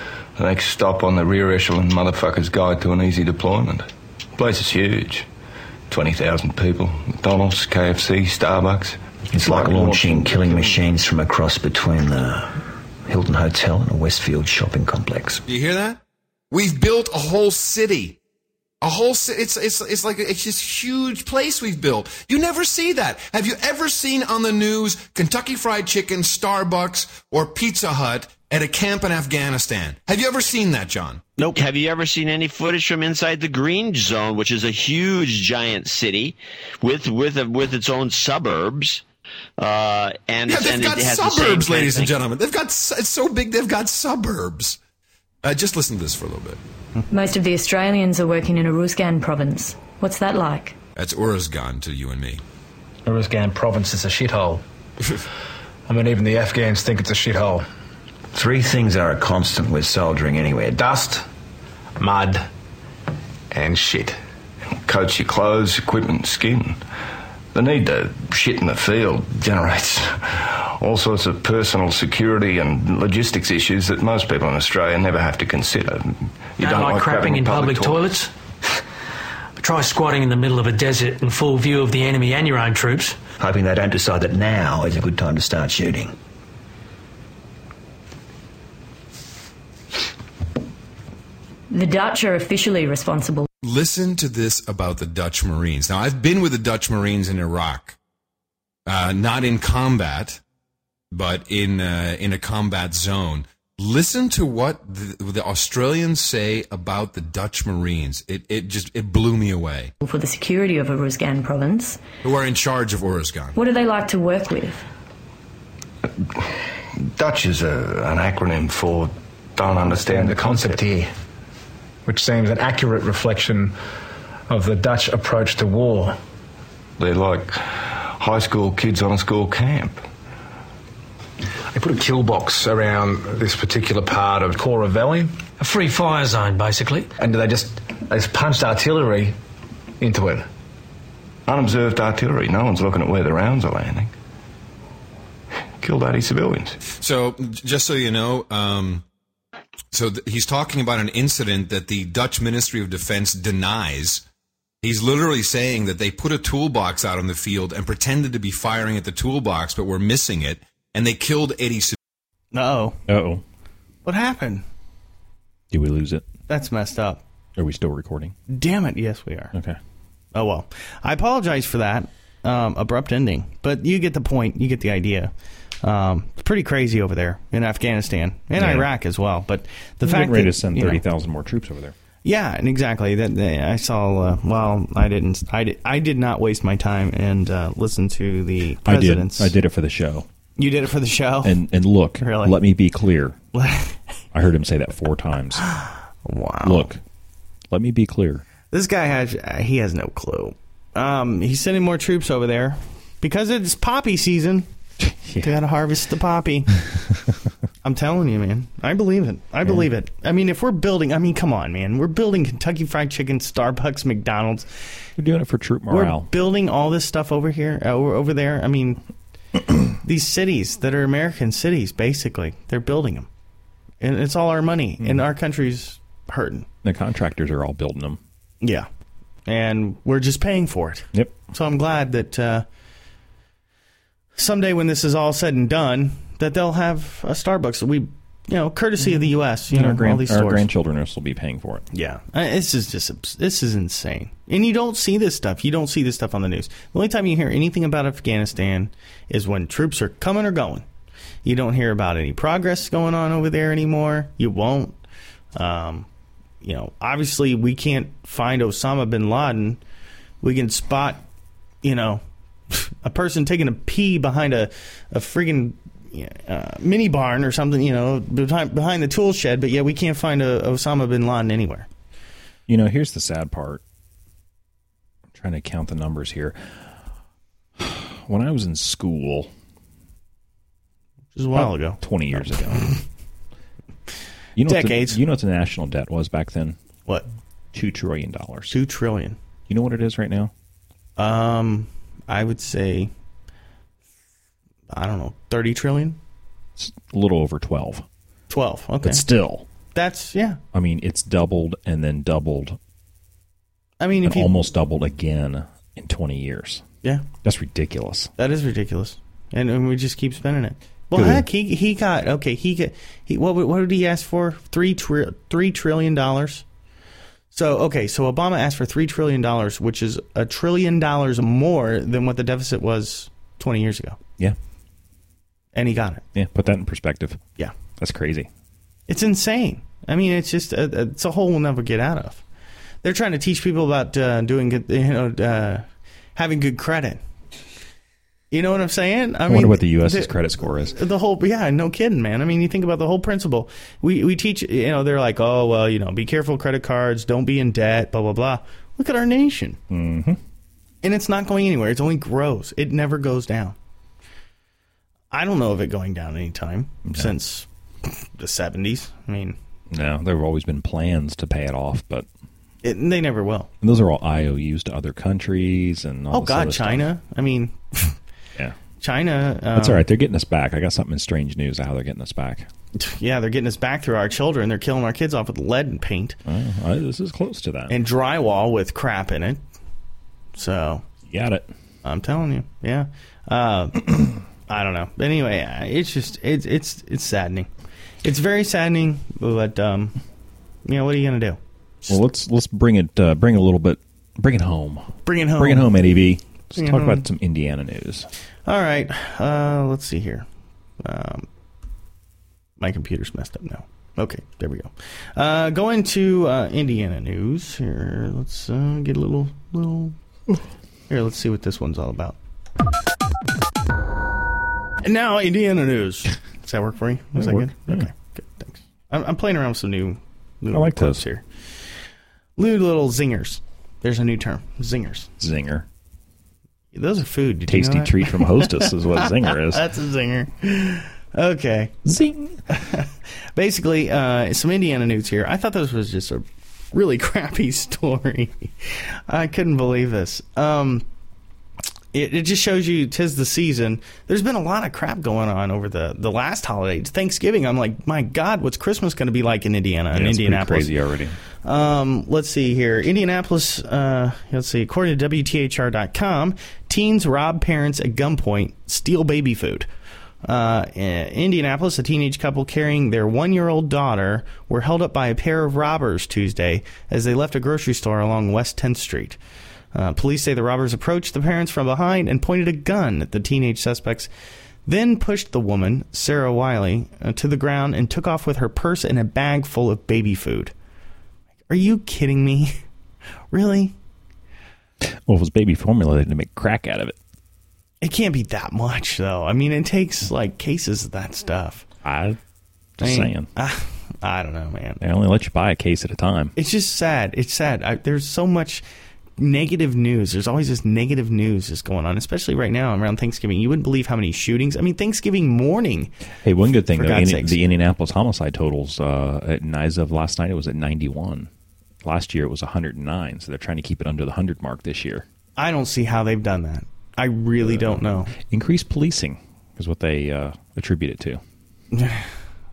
The next stop on the rear echelon motherfucker's guide to an easy deployment. place is huge. 20,000 people. McDonald's, KFC, Starbucks. It's like launching killing machines from a cross between the Hilton Hotel and a Westfield shopping complex. Do you hear that? We've built a whole city. A whole city. It's, it's, it's like, it's this huge place we've built. You never see that. Have you ever seen on the news Kentucky Fried Chicken, Starbucks, or Pizza Hut at a camp in Afghanistan? Have you ever seen that, John? Nope. Have you ever seen any footage from inside the Green Zone, which is a huge, giant city with with a, with its own suburbs? Uh, and Yeah, they've and got it has the same kind suburbs, of ladies and thing. gentlemen. They've got, su- it's so big, they've got suburbs. Uh, just listen to this for a little bit. Most of the Australians are working in Uruzgan province. What's that like? That's Uruzgan to you and me. Uruzgan province is a shithole. I mean, even the Afghans think it's a shithole. Three things are a constant with soldiering anywhere dust, Mud and shit. Coats your clothes, equipment, skin. The need to shit in the field generates all sorts of personal security and logistics issues that most people in Australia never have to consider. You don't, like, crapping in public, toilets? Try squatting in the middle of a desert in full view of the enemy and your own troops. hoping they don't decide that now is a good time to start shooting. The Dutch are officially responsible Listen to this about the Dutch Marines. Now, I've been with the Dutch Marines in Iraq, uh, not in combat, but in uh, in a combat zone. Listen to what the, the Australians say about the Dutch Marines. It it just it blew me away. For the security of Uruzgan province, Who are in charge of Oruzgan? what do they like to work with? Dutch is a, an acronym for don't understand the concept here. which seems an accurate reflection of the Dutch approach to war. They're like high school kids on a school camp. They put a kill box around this particular part of Cora Valley. A free fire zone, basically. And they just they just punched artillery into it. Unobserved artillery. No one's looking at where the rounds are landing. Killed 80 civilians. So, j- just so you know, um, so th- he's talking about an incident that the Dutch Ministry of Defense denies. He's literally saying that they put a toolbox out on the field and pretended to be firing at the toolbox, but were missing it, and they killed 80 civilians. Oh, oh, what happened? did we lose it? That's messed up. Are we still recording? Damn it! Yes, we are. Okay. Oh well, I apologize for that um, abrupt ending, but you get the point. You get the idea. Um, it's pretty crazy over there in Afghanistan and Yeah. Iraq as well. But the We're fact getting ready that to send you know- thirty thousand more troops over there. Yeah, and exactly. That that- I saw. Uh, well, I didn't. I did, I did not waste my time and uh, listen to the I did. presidents. I did it for the show. You did it for the show. And and look, Really? let me be clear. I heard him say that four times. Wow. Look, let me be clear. This guy has uh, he has no clue. Um, he's sending more troops over there because it's poppy season. They gotta harvest the poppy. I'm telling you, man. I believe it. I believe it. I mean, if we're building, I mean, come on, man. We're building Kentucky Fried Chicken, Starbucks, McDonald's. We're doing it for troop morale. We're building all this stuff over here, uh, over over there. I mean, these cities that are American cities, basically, they're building them, and it's all our money, and our country's hurting. The contractors are all building them. Yeah. And we're just paying for it. Yep. So I'm glad that uh, someday when this is all said and done, that they'll have a Starbucks. We, you know, courtesy of the U.S. You And know, our, all grand, these our stores. grandchildren will still be paying for it. Yeah. Uh, This is just abs- this is insane, and you don't see this stuff. You don't see this stuff on the news. The only time you hear anything about Afghanistan is when troops are coming or going. You don't hear about any progress going on over there anymore. You won't. Um, you know, obviously we can't find Osama bin Laden. We can spot, you know, a person taking a pee behind a a friggin' uh, mini barn or something, you know, behind, behind the tool shed. But yeah, we can't find a Osama bin Laden anywhere. You know, here's the sad part. I'm trying to count the numbers here. When I was in school, which is a while about ago, twenty years ago, you know, what the- Decades. you know what the national debt was back then? What? Two trillion dollars. Two trillion. You know what it is right now? Um, I would say, I don't know, thirty trillion. It's a little over twelve. Twelve. Okay. But still, That's yeah. I mean, it's doubled and then doubled I mean, and if you, almost doubled again in 20 years. Yeah. That's ridiculous. that is ridiculous, and, and we just keep spending it. Well, Good. heck, he he got okay. He got he what what did he ask for? Three tri- three trillion dollars. So okay, so Obama asked for three trillion dollars, which is a trillion dollars more than what the deficit was twenty years ago, Yeah. and he got it. Yeah. Put that in perspective. Yeah. That's crazy. It's insane. I mean, it's just a, a- it's a hole we'll never get out of. They're trying to teach people about uh, doing good, you know, uh, having good credit. You know what I'm saying? I, wonder what the U.S.'s credit score is. the whole yeah no kidding man i mean you think about the whole principle we we teach you know they're like oh well you know be careful of credit cards don't be in debt blah blah blah look at our nation Mm-hmm. and it's not going anywhere it's only grows it never goes down i don't know of it going down anytime since the 70s i mean No, there have always been plans to pay it off, but it, they never will and those are all IOUs to other countries and all oh this god other stuff. china Oh. i mean Yeah. china um, That's all right. They're getting us back. I got something in strange news how they're getting us back. yeah they're getting us back through our children they're killing our kids off with lead and paint Oh, I- this is close to that. and drywall with crap in it. So got it. I'm telling you, yeah. Uh, I don't know. Anyway, I- it's just it's it's it's saddening. It's very saddening, but um, you know what are you gonna do? Well, let's let's bring it uh, bring a little bit bring it home. Bring it home. Bring it home, Eddie B. Let's Oh. Bring it talk home. about some Indiana news. All right, uh, let's see here. Um, my computer's messed up now. Okay, there we go. Uh, going to uh, Indiana news here. Let's uh, get a little little. Here, let's see what this one's all about. And now Indiana news. Does that work for you? Was That that worked, good? Okay, good. Thanks. I'm, I'm playing around with some new. new I like clips those. here. New little zingers. There's a new term. Zingers. Zinger. Those are food. Did you know Tasty that? treat from Hostess is what a zinger is. That's a zinger. Okay. Zing. Basically, uh, some Indiana news here. I thought this was just a really crappy story. I couldn't believe this. Um, it, it just shows you tis the season. There's been a lot of crap going on over the, the last holiday, Thanksgiving. I'm like, my God, what's Christmas going to be like in Indiana and Yeah, it's pretty Indianapolis? crazy already. Um, let's see here. Indianapolis, uh, let's see, according to WTHR.com, teens rob parents at gunpoint, steal baby food. Uh, in Indianapolis, a teenage couple carrying their one year old daughter were held up by a pair of robbers Tuesday as they left a grocery store along West 10th Street. Uh, police say the robbers approached the parents from behind and pointed a gun at the teenage suspects, then pushed the woman, Sarah Wiley, uh, to the ground and took off with her purse and a bag full of baby food. Are you kidding me? Really? Well, it was baby formula. They had to make crack out of it. It can't be that much, though. I mean, it takes like cases of that stuff. I just saying. I, I don't know, man. They only let you buy a case at a time. It's just sad. It's sad. I, there's so much negative news. There's always this negative news that's going on, especially right now around Thanksgiving. You wouldn't believe how many shootings. I mean, Thanksgiving morning. Hey, one good thing For though, Indi- God's sakes. the Indianapolis homicide totals uh, at n- as of last night it was at 91. Last year it was 109, so they're trying to keep it under the 100 mark this year. I don't see how they've done that. I really don't know. Increased policing is what they uh, attribute it to. Going